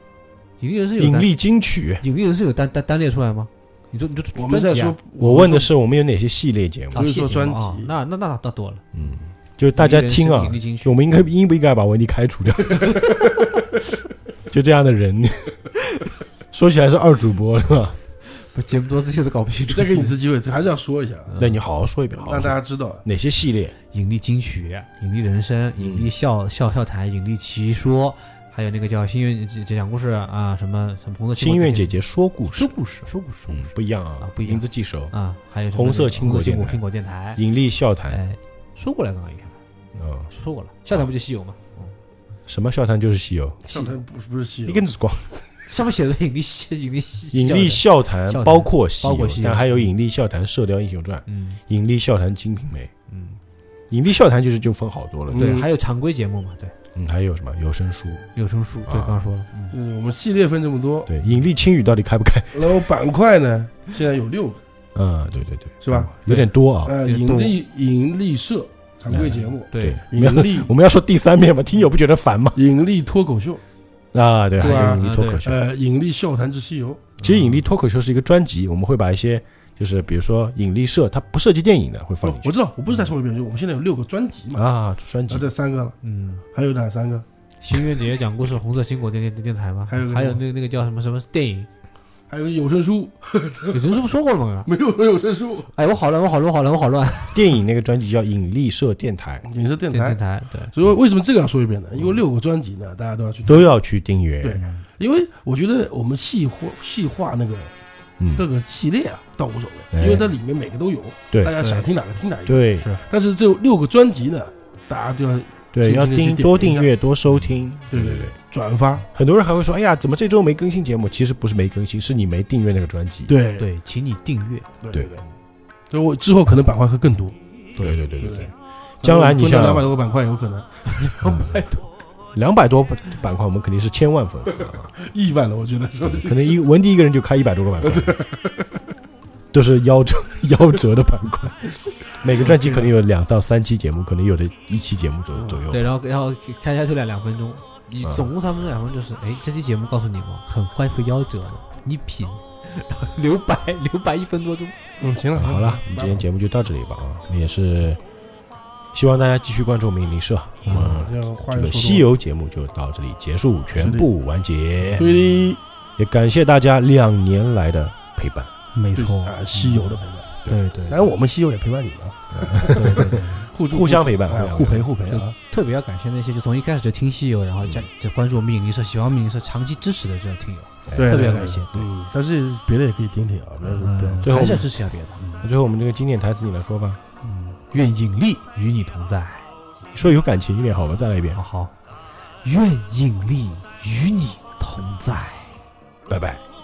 引力人生有引单力金曲。引力人生有单单单列出来吗？你说你说我们专在辑啊说，我问的是我们有哪些系列节目？不是啊说谢谢专啊辑那那那那多了，嗯，就是大家听引力人生啊引力金，曲我们应该应不应该把文迪开除掉？ 就这样的人， 说起来是二主播是吧？不节目多次就是搞不清楚。再给你一次机会，这还是要说一下，啊嗯那你好好说一遍，好好让大说家知道。哪些系列？引力金曲、引力人生、引力笑笑笑谈、引力奇说，还有那个叫心愿姐姐讲故事啊，什么什么红色心愿姐姐说故说事，故事说故事嗯，不一样啊啊，不一样名字记熟。啊，还有什么红色青青果电苹果台苹果电台，引力笑谈，哎，说过了刚刚一天嗯，说过了，下台不就西游吗？什么笑谈就是西游，上台不是不是西游一根紫光。上面写的引力西引力西引力笑笑谈笑谈包括西包游括西，游但还有引力笑谈《射雕英雄传》谈，嗯引力笑谈《金瓶梅》。嗯，引力笑谈其实就分好多了，嗯对对，还有常规节目嘛，对，嗯，还有什么有声书？有声书，对，啊刚刚说了，嗯嗯，我们系列分这么多，对，引力轻语到底开不 开？然后板块呢，现在有六个，嗯，对对对，是吧？有点多啊。呃，对盈多利盈利社常规节 目，对，我们盈要利我们要说第三遍吗？听友不觉得烦吗？盈利脱口秀，啊，对，还对啊嗯有引力脱口秀。呃，盈利笑谈之西游，其实引力脱口秀是一个专辑，我们会把一些就是比如说引力社，它不涉及电影的会放我进哦我去知道，我不是在说一遍，就我们现在有六个专辑嘛，啊，专辑啊，这三个了，嗯，还有哪三个？新月姐姐讲故事，红色星火电电电台吗？还有个还有什么那个那个叫什么什么电 影？还有有声书，有声书说过了吗？没有 有声书，哎，我好乱，我好乱，我好乱，我好乱。电影那个专辑叫引力社嗯电台，影视电电台电。台，对，所以为什么这个要说一遍呢？因为六个专辑呢，大家都要去听。都要去订阅。对，因为我觉得我们细化细化那个嗯，各个系列啊，倒无所谓，哎因为它里面每个都有，对大家想听哪个听哪个。对但是这六个专辑呢，大家都要对，请要进去订点多评一订下阅多收听。对对对对，转发。很多人还会说，哎呀，怎么这周没更新节目？其实不是没更新，是你没订阅那个专辑。对对，请你订阅。对对对，所以我之后可能板块会更多，对对对对对不对对，？将来你分到两百像多个板块有可能，两百多板块，我们肯定是千万粉丝 啊，亿万了，我觉得是。可能一文迪一个人就开一百多个板块，都是夭折 夭折的板块。每个专辑可能有两到三期节目，可能有的一期节目左嗯左右。对，然后然后开开出来两分钟，你嗯总共三分钟两分钟就是，哎，这期节目告诉你们，很快会夭折的，你品。 然后留白留白一分多钟，嗯，行了，好了，我们今天节目就到这里吧啊，我们也是希望大家继续关注我们引力社，我嗯们目要话这又个说西游节目就到这里结束，全部完结多了，。对的，也感谢大家两年来的陪伴。没啊，西游的陪嗯伴，对对，当然我们西游也陪伴你们啊，对对对，互助互相陪伴哎互互相陪陪互陪啊，特别要感谢那些就从一开始就听西游，然后加就关注我们引力社、喜欢我们引力社、长期支持的这种听友，对特别感谢。对，嗯，但是别的也可以听听啊，不要说不要嗯最后还我是们要支持一下别的。那最后我们这个经典台词你来说吧，嗯，愿引力与你同在。你说有感情一点好吧？再来一遍好，好，愿引力与你同在。拜拜。